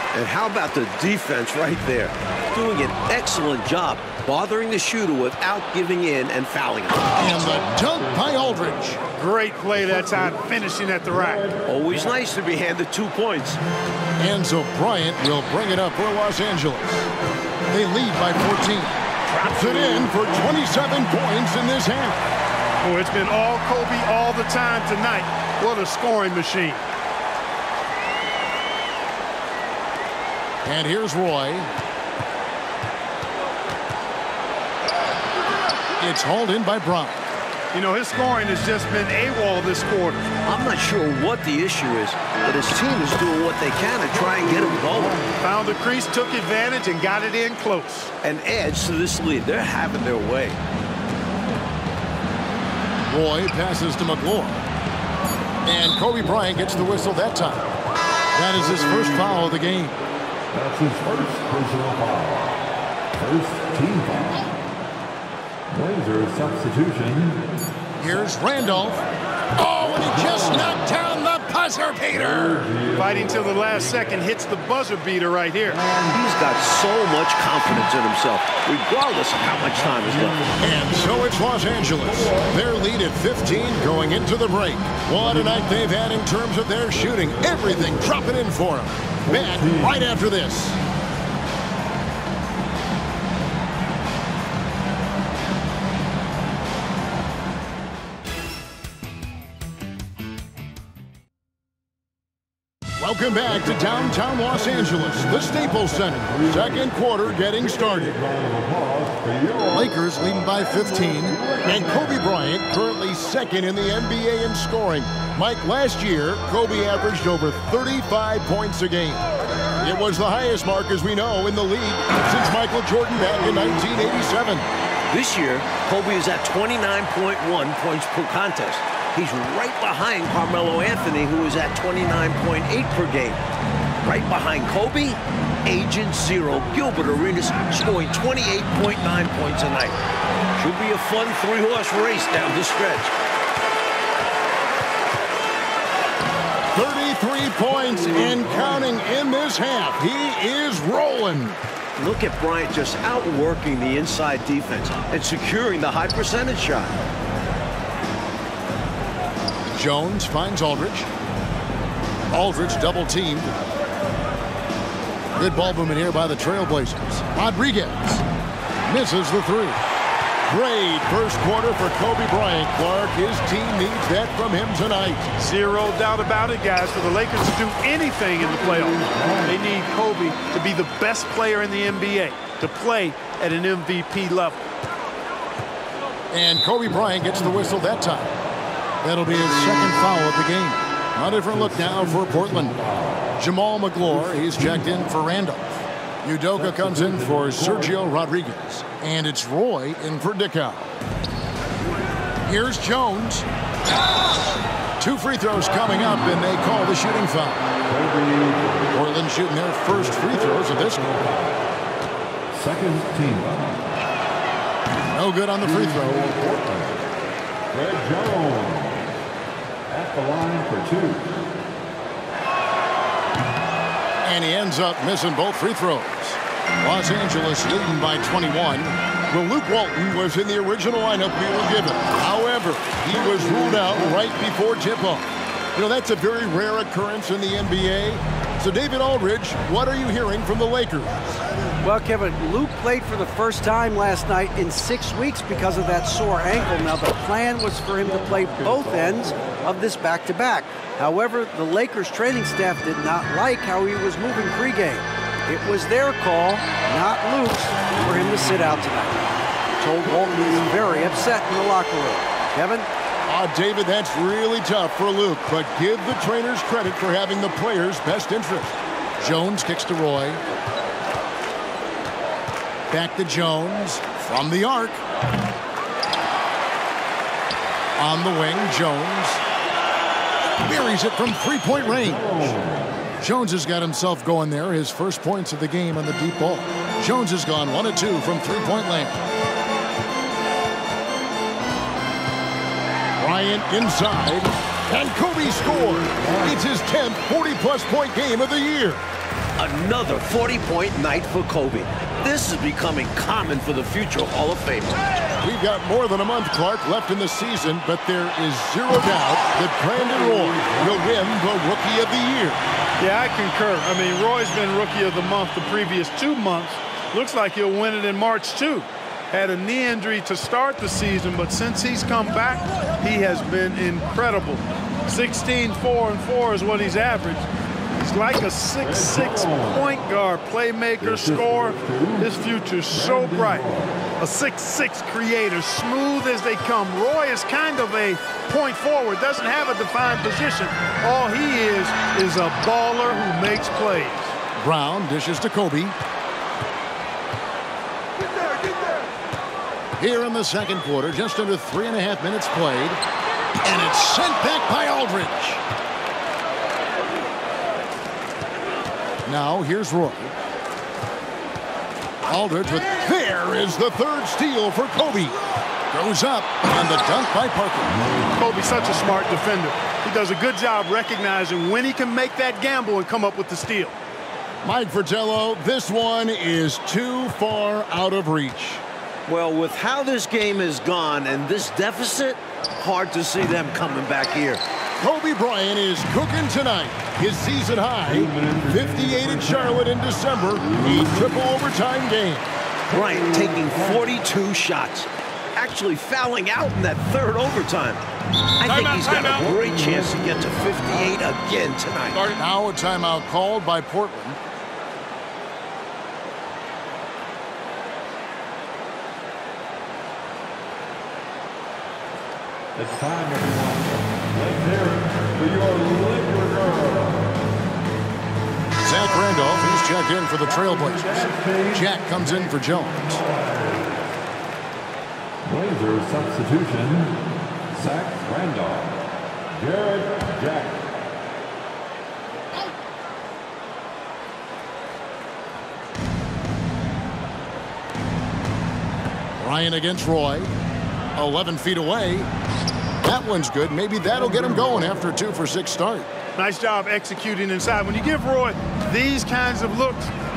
And how about the defense right there? Doing an excellent job bothering the shooter without giving in and fouling him. And the dunk by Aldridge. Great play that time, finishing at the rack. Always nice to be handed two points. And so Bryant will bring it up for Los Angeles. They lead by 14. Drops it in for 27 points in this half. Oh, it's been all Kobe all the time tonight. What a scoring machine. And here's Roy. It's hauled in by Bryant. You know, his scoring has just been AWOL this quarter. I'm not sure what the issue is, but his team is doing what they can to try and get him going. Found the crease, took advantage, and got it in close. And edge to this lead. They're having their way. Roy passes to Magloire. And Kobe Bryant gets the whistle that time. That is his first foul of the game. That's his first personal foul. First team foul. Blazer substitution. Here's Randolph. Oh, and he just knocked down the buzzer beater. Fighting till the last second, hits the buzzer beater right here. He's got so much confidence in himself, regardless of how much time is left. And so it's Los Angeles. Their lead at 15 going into the break. What a night they've had in terms of their shooting. Everything dropping in for them. Back right after this. Welcome back to downtown Los Angeles, the Staples Center. Second quarter getting started. Lakers leading by 15, and Kobe Bryant currently second in the NBA in scoring. Mike, last year, Kobe averaged over 35 points a game. It was the highest mark, as we know, in the league since Michael Jordan back in 1987. This year, Kobe is at 29.1 points per contest. He's right behind Carmelo Anthony, who is at 29.8 per game. Right behind Kobe, Agent Zero, Gilbert Arenas, scoring 28.9 points a night. Should be a fun three-horse race down the stretch. 33 points and counting in this half. He is rolling. Look at Bryant just outworking the inside defense and securing the high percentage shot. Jones finds Aldridge. Aldridge double teamed. Good ball movement here by the Trailblazers. Rodriguez misses the three. Great first quarter for Kobe Bryant. Clark, his team needs that from him tonight. Zero doubt about it, guys. For the Lakers to do anything in the playoffs, they need Kobe to be the best player in the NBA, to play at an MVP level. And Kobe Bryant gets the whistle that time. That'll be his second foul of the game. A different look now for Portland. Jamal Magloire, he's checked in for Randolph. Udoka comes in for Sergio Rodriguez. And it's Roy in for Dickau. Here's Jones. Two free throws coming up, and they call the shooting foul. Portland shooting their first free throws of this one. Second team. No good on the free throw. Fred Jones the line for two. And he ends up missing both free throws. Los Angeles leading by 21. Well, Luke Walton was in the original lineup we were given. However, he was ruled out right before tip-off. You know, that's a very rare occurrence in the NBA. So, David Aldridge, what are you hearing from the Lakers? Well, Kevin, Luke played for the first time last night in six weeks because of that sore ankle. Now, the plan was for him to play both ends of this back-to-back. However, the Lakers training staff did not like how he was moving pregame. It was their call, not Luke's, for him to sit out tonight. Told Walton he's very upset in the locker room. Kevin? Uh, David, that's really tough for Luke, but give the trainers credit for having the players' best interest. Jones kicks to Roy. Back to Jones from the arc. On the wing, Jones buries it from three-point range. Jones has got himself going there. His first points of the game on the deep ball. Jones has gone one of two from three-point land. Bryant inside, and Kobe scored. It's his 10th 40-plus point game of the year. Another 40-point night for Kobe. This is becoming common for the future Hall of Famers. We've got more than a month, Clark, left in the season, but there is zero doubt that Brandon Roy will win the Rookie of the Year. Yeah, I concur. I mean, Roy's been Rookie of the Month the previous two months. Looks like he'll win it in March, too. Had a knee injury to start the season, but since he's come back, he has been incredible. 16, 4, and 4 is what he's averaged. He's like a 6'6 point guard, playmaker, scorer. His future's so bright. A 6'6 creator, smooth as they come. Roy is kind of a point forward, doesn't have a defined position. All he is is a baller who makes plays. Brown dishes to Kobe. Here in the second quarter, just under three and a half minutes played. And it's sent back by Aldridge. Now here's Roy. Aldridge with there is the third steal for Kobe. Goes up and the dunk by Parker. Kobe's such a smart defender. He does a good job recognizing when he can make that gamble and come up with the steal. Mike Fratello, this one is too far out of reach. Well, with how this game has gone and this deficit, hard to see them coming back here. Kobe Bryant is cooking tonight. His season high, 58 in Charlotte in December, a triple overtime game. Bryant taking 42 shots, actually fouling out in that third overtime. I Time think out, he's got time a out. great chance to get to 58 again tonight. Now a timeout called by Portland. It's time, everyone. Zach Randolph, he's checked in for the Trailblazers. Jack comes in for Jones. Blazer substitution. Zach Randolph. Jarrett Jack. Ryan against Roy. 11 feet away. That one's good. Maybe that'll get him going after a two for six start. Nice job executing inside. When you give Roy these kinds of looks,